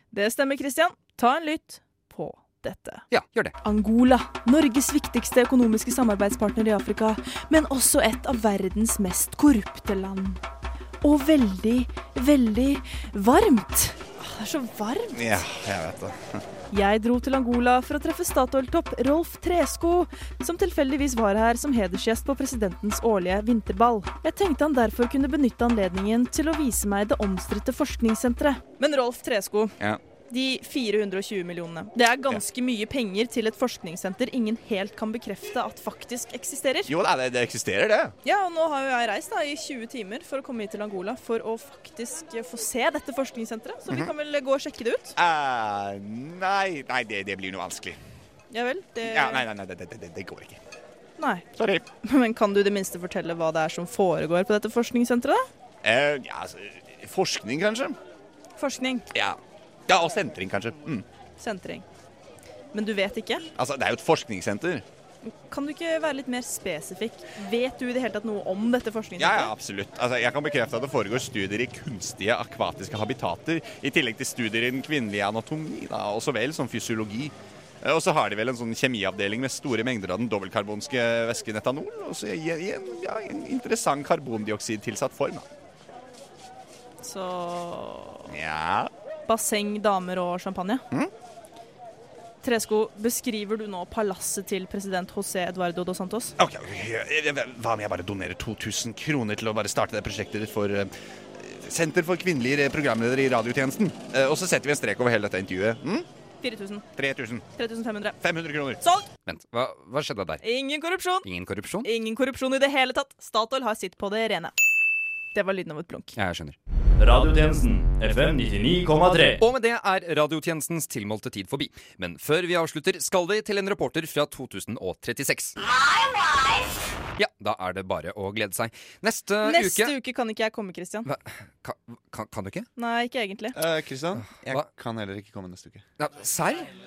Det stemmer, Christian. Ta en lytt på dette. Ja, gjør det. Angola, Norges viktigste økonomiske samarbeidspartner i Afrika, men også et av verdens mest korrupte land. Og veldig, veldig varmt. Åh, Ah, Det er så varmt. Ja, jeg vet det. Jeg dro til Angola for å treffe Statoil-topp Rolf Tresko, som tilfeldigvis var her som hedersgjest på presidentens årlige vinterball. Jeg tenkte han derfor kunne benytte anledningen til å vise meg det omstridte forskningssenteret. Men Rolf Tresko, Ja. de 420 millionene. Det er ganske mye penger til et forskningssenter ingen helt kan bekrefte at faktisk eksisterer. Jo, nei, det, det eksisterer, det. Ja, og nå har jo jeg reist da, i 20 timer for å komme hit til Angola for å faktisk eh, få se dette forskningssenteret. Så vi Mhm. kan vel gå og sjekke det ut? Eh, nei, nei det, det blir noe vanskelig. Ja vel? Det... Ja, nei, nei, nei det, det, det- det går ikke. Nei. Sorry. Men kan du i det minste fortelle hva det er som foregår på dette forskningssenteret? da? Eh, ja, altså, forskning, kanskje? Forskning. Ja. ja og sentring, kanskje. Mm. Sentring. Men du vet ikke? Altså, det er jo et forskningssenter. Kan du ikke være litt mer spesifikk? Vet du i det hele tatt noe om dette Ja, ja, forskningssenteret? absolutt. Altså, jeg kan bekrefte at det foregår studier i kunstige akvatiske habitater, i tillegg til studier i den kvinnelige anatomi, da, og så vel som fysiologi. Eh, Og så har de vel en sånn kjemiavdeling med store mengder av den dobbeltkarbonske væsken etanol, og så i, i en, ja, i en interessant karbondioksidtilsatt form. Da. Så Ja. basseng, damer og champagne? Mm. Mhm. Tresko, beskriver du nå palasset til president José Eduardo dos Santos? Ok, ok, ok. Hva om jeg bare donerer 2000 kroner til å bare starte det prosjektet ditt for eh, Senter for kvinnelige programledere i radiotjenesten? Eh, Og så setter vi en strek over hele dette intervjuet. Mm? 4000. 3000. 3500. 500 kroner. Solgt! Vent, hva, hva skjedde der? Ingen korrupsjon. Ingen korrupsjon? Ingen korrupsjon i det hele tatt. Statoil har sitt på det rene. Det var lyden av et blunk. Ja, jeg skjønner. Radiotjenesten FM 99,3. Og med det er radiotjenestens tilmålte tid forbi. Men før vi avslutter, skal vi til en reporter fra 2036. Ja, da er det bare å glede seg. Neste, Neste Eh, uke uke. kan ikke jeg komme, Christian. Hva? Kan, kan, kan du ikke? Nei, ikke egentlig. Eh, Kristian, Eh, jeg kan heller ikke komme neste uke. Ja, Serr?